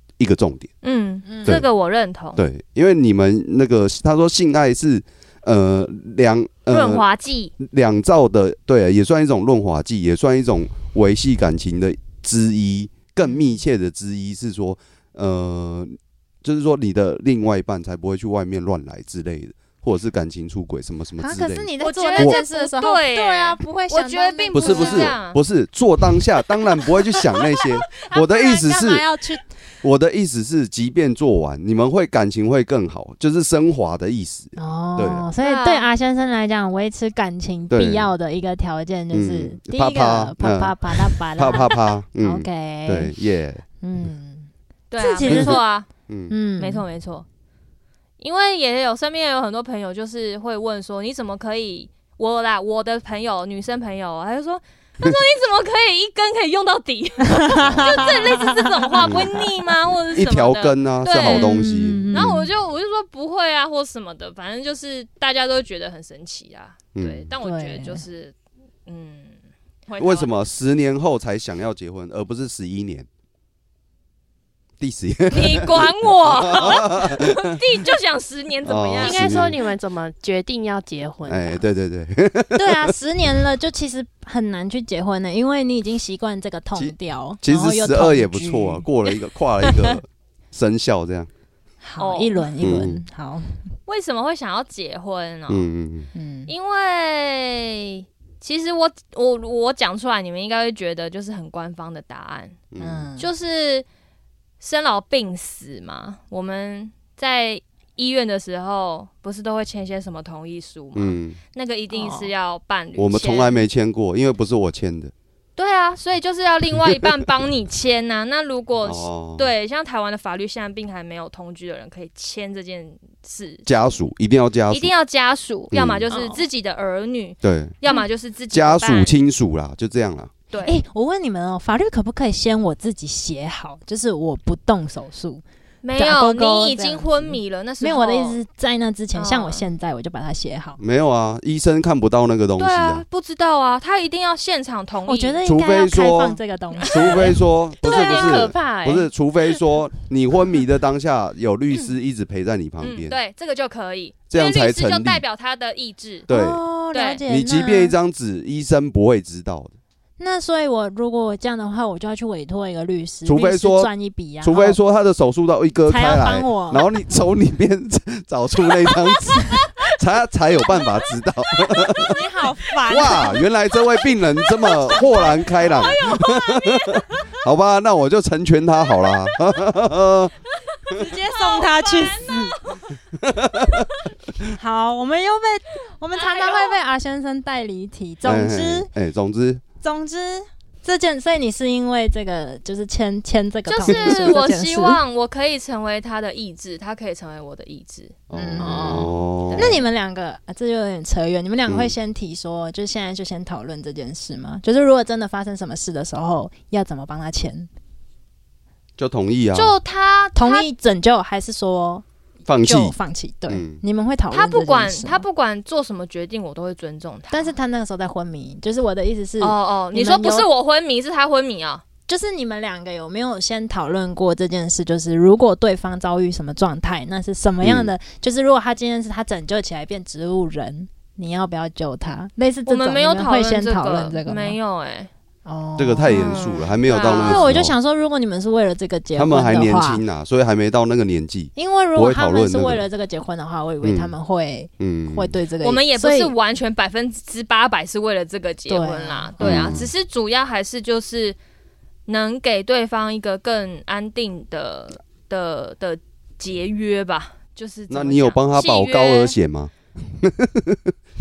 一个重点。嗯，嗯这个我认同。对，因为你们那个他说性爱是呃两润呃滑剂，两造的，对，也算一种润滑剂，也算一种维系感情的之一。更密切的之一是说，呃，就是说你的另外一半才不会去外面乱来之类的，或者是感情出轨什么什么啊，之可类的是。你在我做觉那得件这事的不时候，对欸啊，不会我想觉得到那并个不是不不是是这样不是做当下，当然不会去想那 些。我的意思啊不是然干，嘛要去我的意思是，即便做完，你们会感情会更好，就是升华的意思。对哦啊，所以对啊对阿先生来讲，维持感情对必要的一个条件就是嗯第一个啪啪啪啪啪啦啪啪啦啪啪，嗯， ，OK，对，，耶，嗯对自啊，己没是错啊，嗯，嗯，没错没错。因为也有身边也有很多朋友，就是会问说，你怎么可以？我啦，我的朋友，女生朋友，他就说，他说你怎么可以一根可以用到底？ 就这类似这种话，不会腻 吗？或者是一什么条的？根啊，对是好东西。嗯然后我就我就说不会啊，或什么的，反正就是大家都觉得很神奇啊。对嗯，，但我觉得对就是，嗯，回到为什么十年后才想要结婚，而不是十一年？第十一，你管我， 弟就想十年怎么样哦应？该说你们怎么决定要结婚、啊？哎，对对对，对啊，十年了，就其实很难去结婚了，因为你已经习惯这个痛其调，其然后实又十二同也不居错啊，，过了一个跨了一个生肖这样。好哦一轮一轮嗯，好，为什么会想要结婚呢、嗯嗯嗯，因为其实我我我讲出来，你们应该会觉得就是很官方的答案，嗯嗯，就是生老病死嘛。我们在医院的时候，不是都会签一些什么同意书嘛？嗯，那个一定哦是要伴侣签。我们从来没签过，因为不是我签的。对啊，所以就是要另外一半帮你签呐、那如果哦，，对，像台湾的法律现在并还没有同居的人可以签这件事，家属一定要家一属定，要家属，嗯要么就是哦自己的儿女，对，要么就是自己的家伴属侣亲属啦，就这样啦。对，哎，我问你们哦，法律可不可以先我自己写好，就是我不动手术？没打勾有勾你已这样经子昏迷了，那时候没有，我的意思是在那之前，像我嗯现在我就把它写好。没有啊，医生看不到那个东西对啊啊，，不知道啊，他一定要现场同意，我觉得应除该要非开说放这个东西。除非说不这是有不点是可怕、哎。不是，除非说你昏迷的当下有律师一直陪在你旁嗯，边，对，这个就可以，这样因为才律师就成立代表他的意志，对哦，了对解。你即那便一张纸，医生不会知道的，那所以，我如果这样的话，我就要去委托一个律师，除律非师说赚一笔啊，除非说他的手术刀一割然后才开要来帮，我。然后你从里面 找出那张纸，才才有办法知道。你好烦哇，原来这位病人这么豁然开朗。 好吧，那我就成全他好啦。直接送他去死。 好，我们又被我们常常会被阿先生带离题。总之，哎，哎，总之，总之这件，所以你是因为这个就是签签这个就同意书是我这件事，希望我可以成为他的意志，他可以成为我的意志，嗯哦，那你们两个、啊，这就有点扯远。你们两个会嗯先提说，就现在就先讨论这件事吗？就是如果真的发生什么事的时候，要怎么帮他签？就同意啊，就他同意拯救，还是说放弃。就放弃？对，嗯你们会讨论他，他不这件管事吗他，不管做什么决定，我都会尊重他，但是他那个时候在昏迷，就是我的意思是，哦哦，你你说们不有是我昏迷，是他昏迷啊？就是你们两个有没有先讨论过这件事？就是如果对方遭遇什么状态，那是什么样嗯的？就是如果他今天是他拯救起来变植物人，你要不要救他？类似这我种，们没有你们讨会论先讨论这这个吗没有哎、哦，这个太严肃了，还没有到那个对啊时因为候。我就想说，如果你们是为了这个结他婚们还的年话，轻呐，所以还没到那个年纪。因为如不果会讨他论们是那个为了这个结婚的话，我以为嗯他们会嗯，会对这个，我们也不所以是完全百分之八百是为了这个结婚啦，对啊对啊，嗯只是主要还是就是能给对方一个更安定的的的节约吧，就是怎那么你有讲帮他保高额？契险吗？